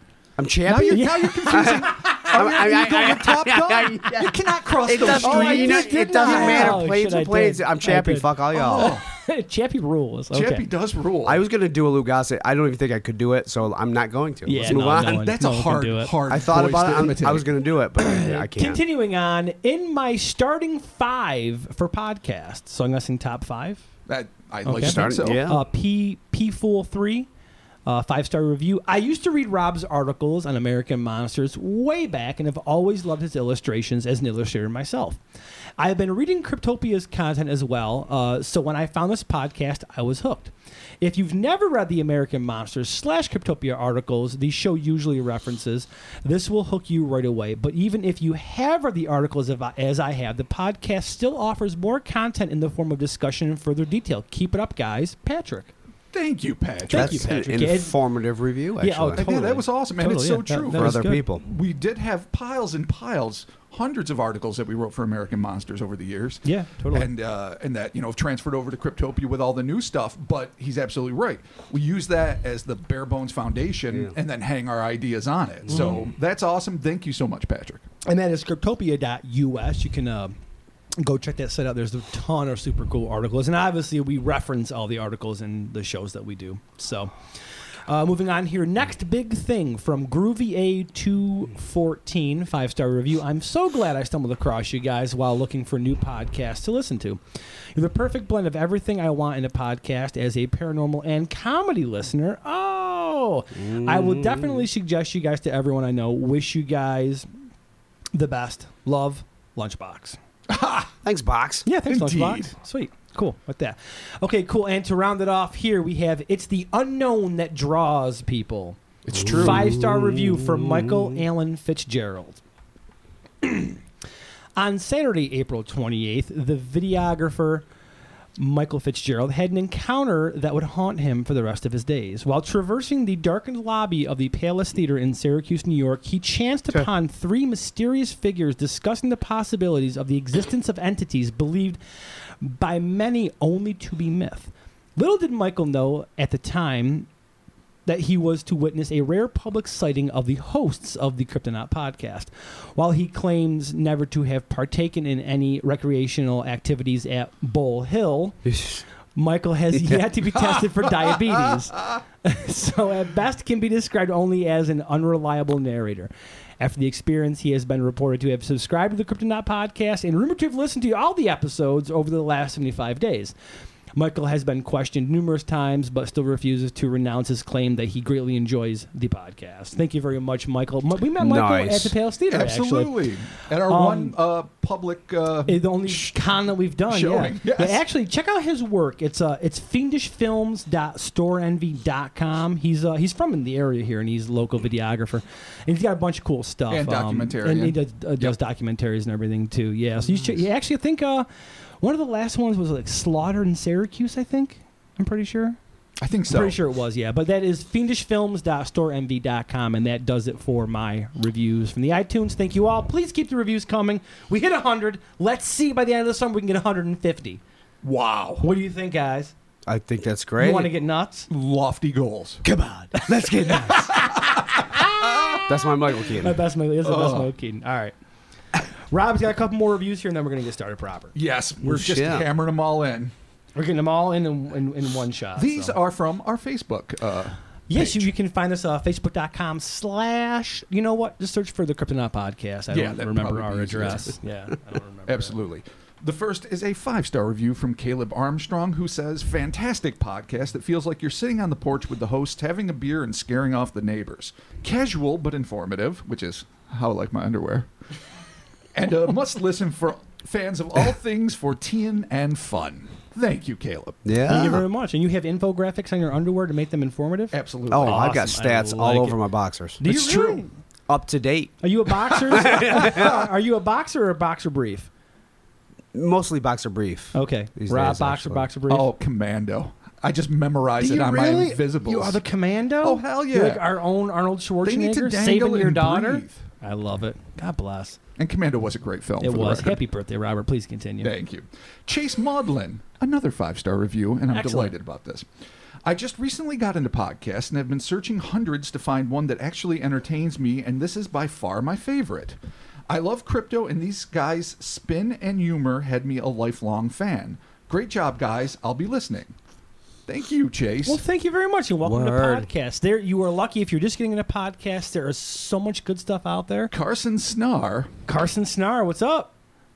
Now champion. you're, now you're confusing. I'm, I'm, I'm, Go with Top Gun. I- You cannot cross it those doesn't, Oh, I streams. you know, did, it didn't doesn't I? matter. Oh, Planes shit, or I planes. did. I'm I champion. did. Fuck all y'all. Oh. Chappie rules. Okay. Chappie does rule. I was gonna do a Lugase. I don't even think I could do it, so I'm not going to. Yeah, Let's move no, on. no one- that's no a one can hard, do it. hard. I thought voice about to it. I'm- imitate. i was gonna do it, but I can't. Continuing on, in my starting five for podcasts, so I'm guessing top five. That, I Okay. like to think Starting- so. yeah. Uh, P P Fool three, uh, five star review. I used to read Rob's articles on American monsters way back, and have always loved his illustrations as an illustrator myself. I have been reading Cryptopia's content as well, uh, so when I found this podcast, I was hooked. If you've never read the American Monsters slash Cryptopia articles, the show usually references, this will hook you right away. But even if you have read the articles of, as I have, the podcast still offers more content in the form of discussion and further detail. Keep it up, guys. Patrick. Thank you, Patrick. Thank you, That's an Patrick. Yeah, it- informative review. Actually. Yeah, oh, Yeah, Totally. that was awesome, and it's so Totally, yeah. true. That- for was other good. people. we did have piles and piles, hundreds of articles that we wrote for American Monsters over the years. Yeah, totally. And uh, and that you know transferred over to Cryptopia with all the new stuff. But he's absolutely right. We use that as the bare bones foundation, Yeah. Mm-hmm. and then hang our ideas on it. So that's awesome. Thank you so much, Patrick. and that is cryptopia.us. You can uh, go check that site out. There's a ton of super cool articles, and obviously we reference all the articles in the shows that we do. So, uh, moving on here, next big thing from Groovy A two fourteen five star review. I'm so glad I stumbled across you guys while looking for new podcasts to listen to. You're the perfect blend of everything I want in a podcast as a paranormal and comedy listener. Oh, I will definitely suggest you guys to everyone I know. Wish you guys the best. Love Lunchbox. Thanks, box. Yeah, thanks, Indeed. Lunchbox. Sweet. Cool. With that. Okay, cool. And to round it off here, we have It's the Unknown That Draws People. It's Five star review from Michael Allen Fitzgerald. On Saturday, April 28th, the videographer Michael Fitzgerald had an encounter that would haunt him for the rest of his days. While traversing the darkened lobby of the Palace Theater in Syracuse, New York, he chanced upon three mysterious figures discussing the possibilities of the existence of entities believed by many only to be myth. Little did Michael know at the time that he was to witness a rare public sighting of the hosts of the Kryptonaut podcast. While he claims never to have partaken in any recreational activities at Bull Hill, Michael has yet to be tested for diabetes, so at best can be described only as an unreliable narrator. After the experience, he has been reported to have subscribed to the Kryptonaut podcast and rumored to have listened to all the episodes over the last 75 days. Michael has been questioned numerous times, but still refuses to renounce his claim that he greatly enjoys the podcast. Thank you very much, Michael. Mi- We met Michael Nice. at the Palace Theater, actually. Absolutely. At our Um, one uh, public. Uh, Eh, the only con that we've done. showing, Yeah. yes. But actually, check out his work. It's uh, it's fiendishfilms.storeenvy.com. He's uh, he's from in the area here, and he's a local videographer, and he's got a bunch of cool stuff. um, And and he documentarian. does, uh, does documentaries and everything too. Yeah. So you should. Yeah, actually, I think uh, one of the last ones was like Slaughter in Syracuse. I think I'm pretty sure. I think so. I'm pretty sure it was, yeah. But that is fiendishfilms.storeenvy.com, and that does it for my reviews from the iTunes. Thank you all. Please keep the reviews coming. We hit 100. Let's see by the end of the summer we can get 150. Wow. What do you think, guys? I think that's great. You want to get nuts? Lofty goals. Come on, let's get nuts. that's my Michael My Keaton. best move. This is the best Ugh. move, Keaton. All right. Rob's got a couple more reviews here, and then we're going to get started proper. Yes, we're just shit. hammering them all in. We're getting them all in in, in, in one shot. These so. are from our Facebook. Uh, Yes, you, page. you can find us uh, facebook.com slash. You know what? Just search for the Kryptonaut Podcast. I Yeah, don't that'd remember probably our be easier. address. yeah, I don't remember. it. Absolutely. The first is a five star review from Caleb Armstrong, who says, Fantastic podcast that feels like you're sitting on the porch with the hosts, having a beer and scaring off the neighbors. Casual but informative, which is how I like my underwear. And uh, must listen for fans of all things for teen and fun. Thank you, Caleb. Thank you Yeah. very much. And you have infographics on your underwear to make them informative? Absolutely. Oh, I've got Awesome. I stats like all over it. my boxers. Do you It's true. really? Up to date, Are you a boxer? Are you a boxer or a boxer brief? mostly boxer brief. Okay. These Rob, days, boxer, actually. boxer brief. Oh, Commando. I just memorized Do it you on my really? Invisibles. You are the commando? Oh, hell You're yeah. like our own Arnold Schwarzenegger they need to dangle saving your and daughter? breathe. I love it. God bless. And Commando was a great film. It for the was. record. Happy birthday, Robert. Please continue. Thank you. Chase Maudlin, another five star review, and I'm Excellent. delighted about this. I just recently got into podcasts and have been searching hundreds to find one that actually entertains me, and this is by far my favorite. I love crypto, and these guys' spin and humor had me a lifelong fan. Great job, guys. I'll be listening. Thank you, Chase. Well, thank you very much, and welcome to Word. podcast. There, you are lucky if you're just getting into podcast. There is so much good stuff out there. Carson Snar. Carson Snar, what's up?